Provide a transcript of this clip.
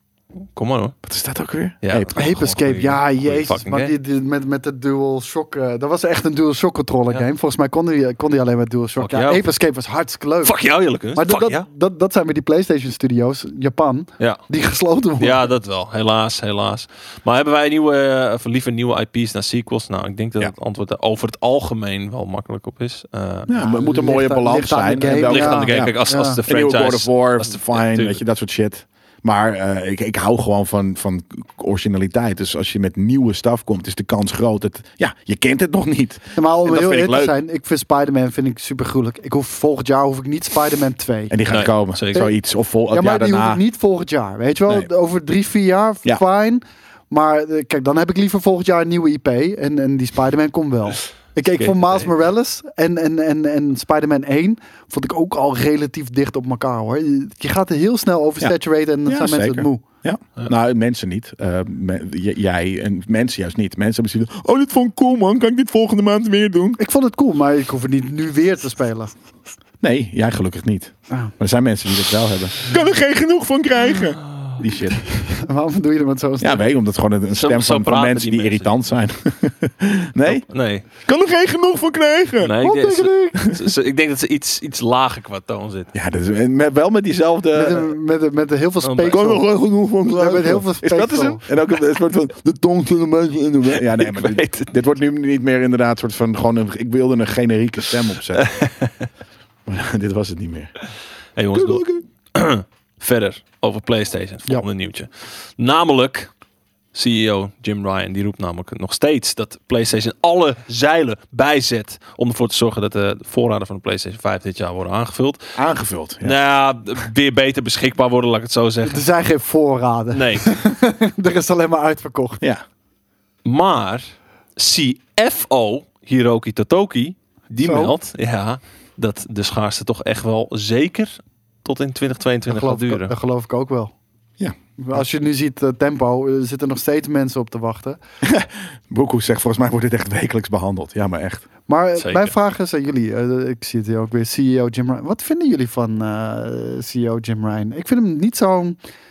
Kom maar hoor. Wat is dat ook weer? Ja, Hey, dat- Ape Gewoon Escape, goeie- ja, goeie jezus. fucking Maar game. die, die- met, met de Dual Shock, eh, dat was echt een Dual Shock controller Ja. game. Volgens mij kon die, kon die alleen maar Dual Shock. Fuck Ja, jou. Ape Escape was hartstikke leuk. Fuck jou, eerlijk. hè? Maar dat, Fuck dat, jou. dat, dat zijn weer die PlayStation Studios, Japan, Ja. die gesloten worden. Ja, dat wel. Helaas, helaas. Maar hebben wij nieuwe, eh, of liever nieuwe IP's naar sequels? Nou, ik denk dat Ja. het antwoord er over het algemeen wel makkelijk op is. Eh, Ja, maar het moet een ligt mooie aan- balans ligt aan de zijn. game, oh, En welke- ligt aan de game. ja. Kijk, als, Ja. als de Een nieuwe God of franchise... War, als de- ja, fine, tuurlijk. weet je, dat soort shit. Maar eh, ik, ik hou gewoon van, van originaliteit. Dus als je met nieuwe staf komt, is de kans groot dat... Ja, je kent het nog niet. Maar om dat heel vind ik eerlijk te leuk. zijn, ik vind Spider-Man vind ik super gruwelijk. Ik hoef, volgend jaar hoef ik niet Spider-Man 2. En die gaat Nee, komen. zeker. Zoiets. Of vol, Ja, het maar jaar die hoef daarna. ik niet volgend jaar. Weet je wel, Nee. over drie, vier jaar, Ja. fijn. Maar eh, kijk, dan heb ik liever volgend jaar een nieuwe IP. En, en die Spider-Man komt wel. Ik, ik vond Miles Morales en, en, en, en Spider-Man 1 vond ik ook al relatief dicht op elkaar hoor. Je je gaat er heel snel over Ja. saturaten en dan Ja, zijn mensen zeker. het moe. Ja. nou mensen niet. Eh, me- j- jij en mensen juist niet. Mensen hebben zoiets van, oh dit vond ik cool man, kan ik dit volgende maand weer doen? Ik vond het cool, maar ik hoef het niet nu weer te spelen. Nee, jij gelukkig niet. Ah. Maar er zijn mensen die dat wel hebben. Kan er geen genoeg van krijgen. Die shit. Waarom doe je dat met zo'n Ja, weet je, omdat het gewoon een- een Zo- stem zo van, van praten mensen die, die mensen. irritant zijn. nee? Nee, Kan er geen genoeg van krijgen. nee ik, Wat denk, tegen ze- ze- ze- ik denk dat ze iets, iets lager qua toon zitten. Ja, dat is, en met, wel met diezelfde... Met, een- met, een- met een heel veel Oh, bij- kan er speeksel. geen genoeg van krijgen. met heel veel is dat is speeksel. hem? En ook een soort van... De tong zit een beetje in de weg. Ja, nee, Ik maar weet dit, dit wordt nu niet meer inderdaad soort van... Gewoon een, ik wilde een generieke stem opzetten. maar dit was het niet meer. Hey, jongens, door- verder over PlayStation. Volgende nieuwtje. Namelijk, CEO Jim Ryan, die roept namelijk nog steeds dat PlayStation alle zeilen bijzet om ervoor te zorgen dat de voorraden van de PlayStation 5 dit jaar worden aangevuld. Aangevuld. Ja. Nou ja, weer beter beschikbaar worden, laat ik het zo zeggen. Er zijn geen voorraden. Nee, Er is alleen maar uitverkocht. ja. maar CFO Hiroki Totoki, die Zo. meldt ja, dat de schaarste toch echt wel zeker tot in 2022 gaat geloof ik, duren. dat geloof ik ook wel. Ja. Als je nu ziet eh, tempo, eh, zitten nog steeds mensen op te wachten. Boekoe zegt, volgens mij wordt dit echt wekelijks behandeld. Ja, maar echt. Maar eh, Zeker. mijn vraag is aan jullie. eh, ik zie het hier ook weer. CEO Jim Ryan. Wat vinden jullie van eh, CEO Jim Ryan? Ik vind hem niet zo'n...